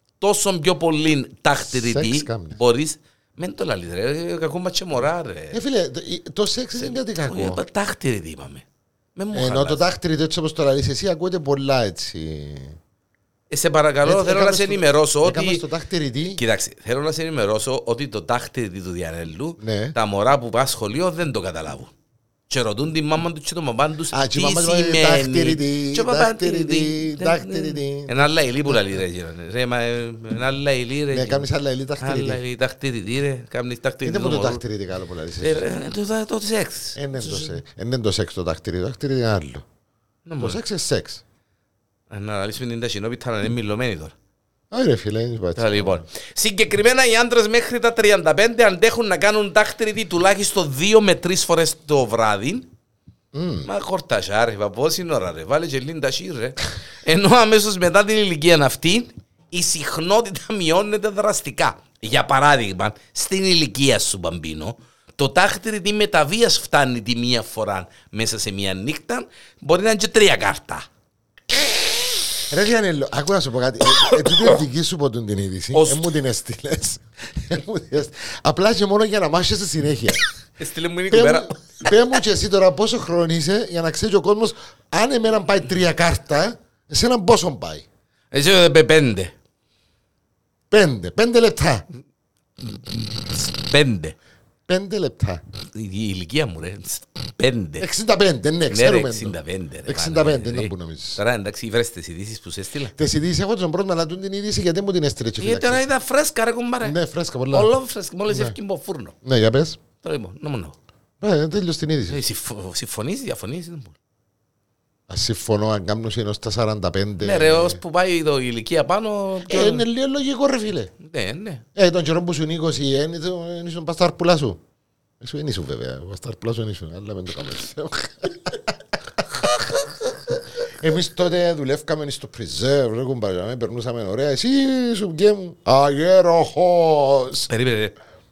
τόσο πιο πολύ Σεξ ταχτηρητή κάμνες. μπορεί. Μεν το λαλείς ρε, κακό ματσεμορά ρε. Ε, φίλε, το- η- το σεξ δεν είναι κάτι κακό. Ε, Ε, Ταχτηρητή είπαμε. Με μου Ενώ το χαλάς. δάχτυλο έτσι όπως το λαλείς εσύ ακούγεται πολλά έτσι. Ε, Σε παρακαλώ, Έτσι, θέλω να έκαμε σε στο- ενημερώσω Έκαμε ότι. στο δάχτυλο τι. Κοιτάξτε, θέλω να σε ενημερώσω ότι το δάχτυλι του διανέλου, Ναι. τα μωρά που πάνε σχολείο δεν το καταλάβουν. Και ρωτούν τη μάμα του και τον παπάν τους Α, και τι η μάμα του λέει, σημαίνει. «Δάχτυλι τι, Και ο παπάς, δάχτυλι τι, τι, δάχτυλι ναι. τι». Ένα λαϊλί που λαλεί ρε γίνανε. Ρε, μα, ε, ένα λαϊλί ρε. Ναι, γίνανε. κάμεις άλλα ελί Ένα δάχτυλο τι. λαϊλί, δάχτυλι τι ρε. Κάμνεις δάχτυλι Είναι του από το μωρού. δάχτυλο τι καλό που λαλείς Ε, εσύ. ρε, το- το- Το σεξ. Ε, ναι, το σε- ε, ναι, το σεξ το δάχτυλο, το δάχτυλο είναι άλλο. Ναι, Να Το μου- σεξ είναι σεξ. Να αναλύσουμε την ταχυνόπιτα να είναι μιλωμένη τώρα. Άι ρε φίλε, είναι Τα πάτσι. λοιπόν. Συγκεκριμένα οι άντρε μέχρι τα 35 αντέχουν να κάνουν δάχτυλιδι τουλάχιστον 2 με 3 φορέ το βράδυ. Μα χορτασιά ρε, παππούς είναι ώρα ρε, βάλε και λίντα σύρ ρε. Ενώ αμέσω μετά την ηλικία αυτή η συχνότητα μειώνεται δραστικά. Για παράδειγμα, στην ηλικία σου μπαμπίνο, το τάχτηρι μεταβία φτάνει τη μία φορά μέσα σε μία νύχτα, μπορεί να είναι και τρία κάρτα. Ρε Διανέλο, άκου να σου πω κάτι. Ε, ε, τούτη είναι δική σου ποτούν την είδηση. Ως- Ε, μου την έστειλες. Ε, μου την έστειλες. Απλά και μόνο για να μάχεσαι στη συνέχεια. Ε, Στείλε μου είναι η Πέ κουβέρα. μου- Πέ μου και εσύ τώρα πόσο χρόνο είσαι για να ξέρει ο κόσμος αν εμένα πάει τρία κάρτα, εσένα πόσο πάει. Εσύ ε, πέντε. Πέντε, πέντε λεπτά. Πέντε. Πέντε λεπτά. Η η ηλικία μου, ρε. Πέντε. 65, ναι, Ε. Ναι, ρε, ξέρουμε. 65. ρε, 65, μάνα, δεν ρε. θα που νομίζεις. Τώρα εντάξει, βρες τις ειδήσεις που σε έστειλα. Τις ειδήσεις έχω τον πρώτο να δουν την είδηση γιατί μου την έστειλε και Γιατί τώρα φυλάξε. ήταν φρέσκα, ρε κουμπάρε. Ναι, φρέσκα πολλά. Όλο φρέσκα, μόλις έφυγε από φούρνο. Ναι, για πες. Τώρα λοιπόν, να μου να. Ε, Τέλειωσε την είδηση. Συμφωνείς, διαφωνείς. δεν μπορώ. συμφωνώ αν κάνουν ενός στα 45. Ναι, ρε, ως που πάει το η ηλικία πάνω. πιο- Ε, είναι λίγο λογικό ρε φίλε. Ναι, ναι. Ε, τον καιρό που σου είναι 20, εν ήσουν- εν ήσουν πασταρπουλά σου. Εσύ δεν ήσουν βέβαια, ο πασταρπουλά σου δεν ήσουν, αλλά μην το κάνουμε. Εμείς τότε δουλεύκαμε στο preserve, ρε κουμπαριζαμε, περνούσαμε ωραία. Εσύ σου μου, αγέροχος. Περίμενε. ρε.